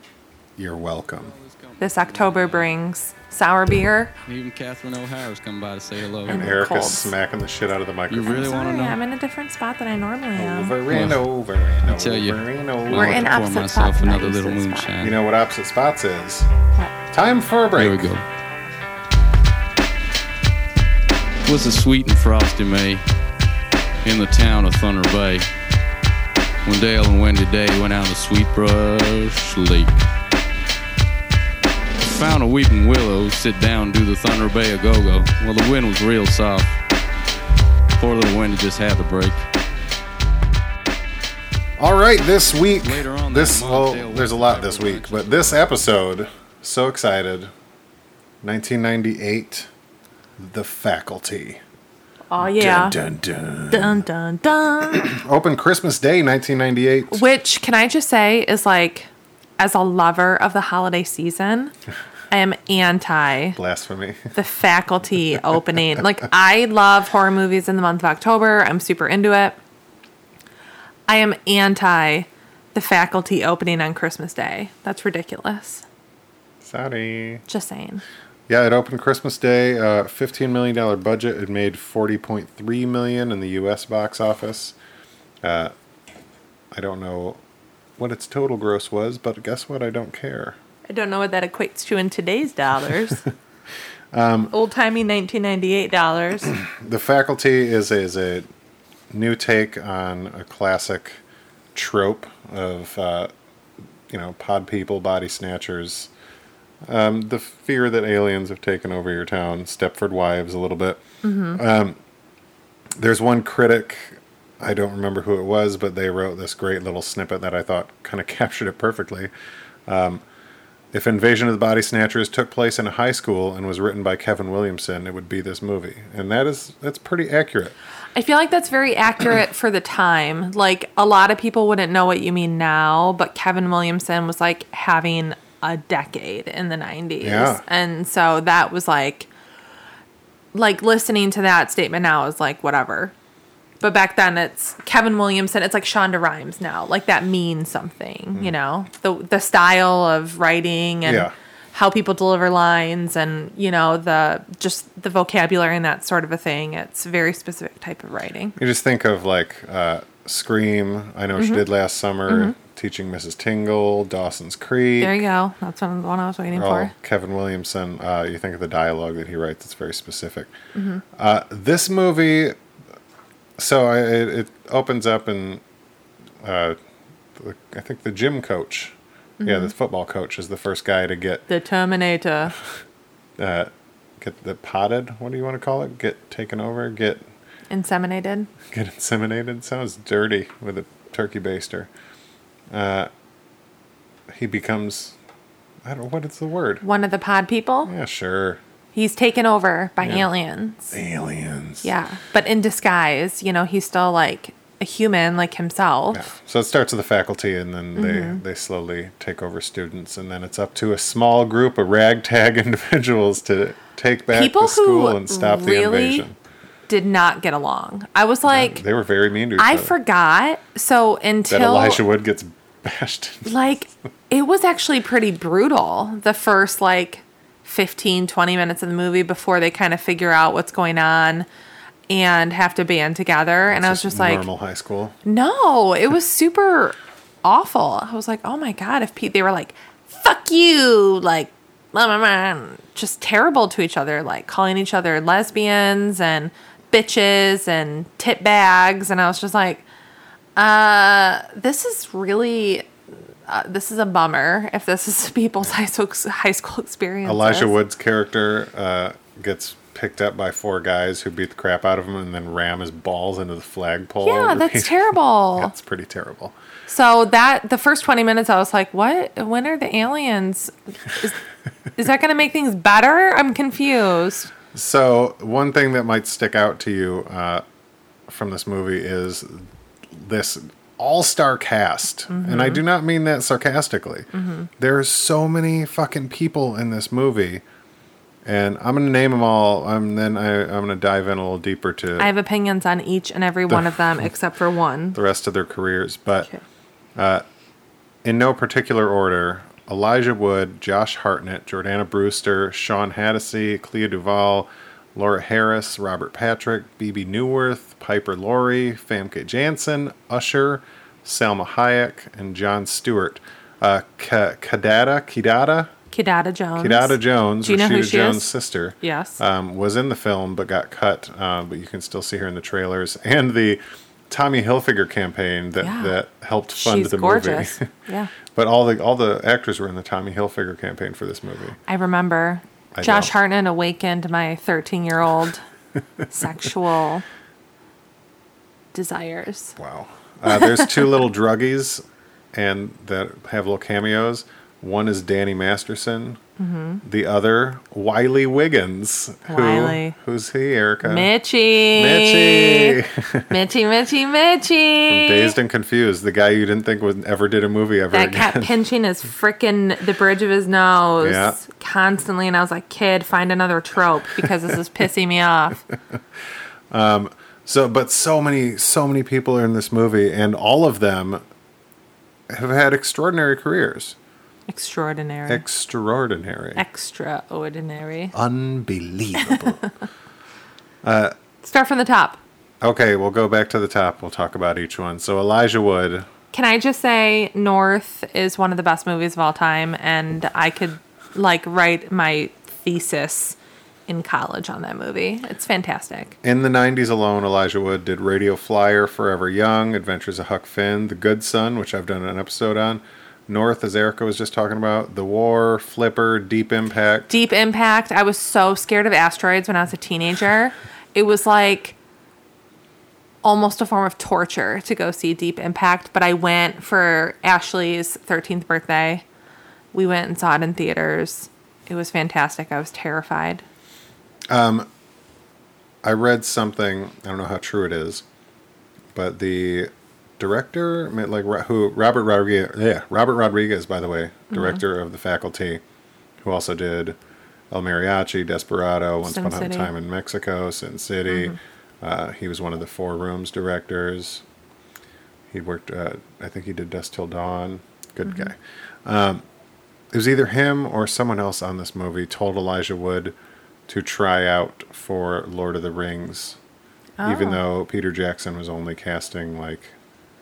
You're welcome. This October brings sour beer. Even Catherine O'Hara's come by to say hello. And Erica's colds. smacking the shit out of the microphone. really Sorry, wanna know? I'm in a different spot than I normally am. Over and over and over tell you, and over. We're in to pour opposite myself spots, another not little used to this spot. moonshine. You know what opposite spots is? What? Time for a break. Here we go. Was a sweet and frosty May in the town of Thunder Bay when Dale and Wendy Day went out to Sweetbrush Lake. Found a weeping willow, sit down, do the Thunder Bay a go go. Well, the wind was real soft. Poor little Wendy just had to break. All right, this week, Later on this that well, month, they'll- there's a lot this week, but this episode, so excited. 1998, The Faculty. Oh yeah. Dun, dun, dun. Dun dun dun. Open Christmas Day, 1998. Which can I just say is like, as a lover of the holiday season, I am anti Blasphemy. the faculty opening. Like I love horror movies in the month of October. I'm super into it. I am anti the faculty opening on Christmas Day. That's ridiculous. Sorry. Just saying. Yeah, it opened Christmas Day. Uh, Fifteen million dollar budget. It made forty point three million in the U.S. box office. Uh, I don't know what its total gross was, but guess what? I don't care. I don't know what that equates to in today's dollars. Old timey 1998 dollars. The Faculty is is a new take on a classic trope of uh, you know pod people, body snatchers. Um, the fear that aliens have taken over your town, Stepford Wives, a little bit. Um, there's one critic, I don't remember who it was, but they wrote this great little snippet that I thought kind of captured it perfectly. If Invasion of the Body Snatchers took place in a high school and was written by Kevin Williamson, it would be this movie. And that is that's pretty accurate. I feel like that's very accurate for the time. Like a lot of people wouldn't know what you mean now, but Kevin Williamson was like having a decade in the 90s. Yeah. And so that was like like listening to that statement now is like whatever. But back then it's Kevin Williamson, it's like Shonda Rhimes now. Like that means something, you know. The the style of writing and Mm. Yeah. how people deliver lines and you know the just the vocabulary and that sort of a thing it's a very specific type of writing You just think of like uh, Scream, I know what she did last summer, teaching Mrs. Tingle, Dawson's Creek. there you go that's one, the one i was waiting Oh, for Kevin Williamson. Uh, you think of the dialogue that he writes; it's very specific. Uh, this movie, so I, it, it opens up and uh, the, I think the gym coach, yeah, the football coach is the first guy to get the terminator get the potted. What do you want to call it? Get taken over. Get inseminated get inseminated. Sounds dirty with a turkey baster. Uh, he becomes. I don't. What is the word? one of the pod people Yeah, sure. He's taken over by Yeah. aliens. Aliens. Yeah, but in disguise, you know, he's still like a human, like himself. Yeah. So it starts with the faculty, and then Mm-hmm. they, they slowly take over students, and then it's up to a small group of ragtag individuals to take back People the school who and stop the really invasion. Did not get along. I was like, They were very mean to each I other. forgot. So that until Elijah Wood gets bashed. like it was actually pretty brutal the first like 15 20 minutes of the movie before they kind of figure out what's going on and have to band together and i was It's just normal like high school. no it was super awful i was like oh my god if pete they were like fuck you like blah, blah, blah, just terrible to each other like calling each other lesbians and bitches and tit bags and i was just like uh this is really uh, this is a bummer if this is people's high school high school experience Elijah Wood's character uh, gets picked up by four guys who beat the crap out of him and then ram his balls into the flagpole. yeah that's terrible That's pretty terrible. So that the first 20 minutes I was like, "What? When are the aliens? Is, is that going to make things better?" I'm confused. So one thing that might stick out to you uh, from this movie is this all-star cast, and Mm-hmm. I do not mean that sarcastically. There are so many fucking people in this movie, and I'm gonna name them all. and then I, I'm gonna dive in a little deeper to I have opinions on each and every one of them except for one. the rest of their careers, but uh, Okay. in no particular order. Elijah Wood, Josh Hartnett, Jordana Brewster, Sean Haddisy, Clea Duvall, Laura Harris, Robert Patrick, BB Newworth, Piper Laurie, Famke Janssen, Usher, Salma Hayek, and John Stewart. Uh, Ka- Kadada, Kidada, Kidada Jones. Kidada Jones, Do you know who Rashida she Jones' is? sister, Yes. um, was in the film but got cut. Uh, but you can still see her in the trailers and the Tommy Hilfiger campaign that, Yeah. that helped fund She's the gorgeous. movie. yeah. But all the all the actors were in the Tommy Hilfiger campaign for this movie. I remember I Josh know. Hartnett awakened my 13-year-old sexual desires. Wow. Uh, there's two little druggies, and that have little cameos. One is Danny Masterson. Mm-hmm. The other Wiley Wiggins. Wiley. Who, who's he, Erica? Mitchie. Mitchie. Mitchie, Mitchie, Mitchie. Dazed and confused. The guy you didn't think would ever did a movie ever That again. cat pinching his freaking the bridge of his nose Yeah. constantly, and I was like, "Kid, find another trope because this is pissing me off." So, but so many, so many people are in this movie, and all of them have had extraordinary careers. Extraordinary, Extraordinary. extraordinary. Unbelievable. Start from the top. Okay, we'll go back to the top. We'll talk about each one. So Elijah Wood, Can I just say, North is one of the best movies of all time, and I could like write my thesis in college on that movie. It's fantastic. in the 90s alone, Elijah Wood did Radio Flyer, Forever Young, Adventures of Huck Finn, The Good Son, which I've done an episode on, North, as Erica was just talking about, The War, Flipper, Deep Impact. Deep Impact. I was so scared of asteroids when I was a teenager. It was like almost a form of torture to go see Deep Impact, but I went for Ashley's 13th birthday. We went and saw it in theaters. It was fantastic. I was terrified. I read something, I don't know how true it is, but the director, I mean, like Ro- who Robert Rodriguez, yeah, Robert Rodriguez, by the way, Mm-hmm. director of the faculty, who also did El Mariachi, Desperado, Once Sin Upon City. Mm-hmm. a Time in Mexico, Sin City. Uh, he was one of the Four Rooms directors. He worked, uh, I think he did Dust Till Dawn. Good Mm-hmm. guy. Um, it was either him or someone else on this movie told Elijah Wood to try out for Lord of the Rings, Oh. even though Peter Jackson was only casting like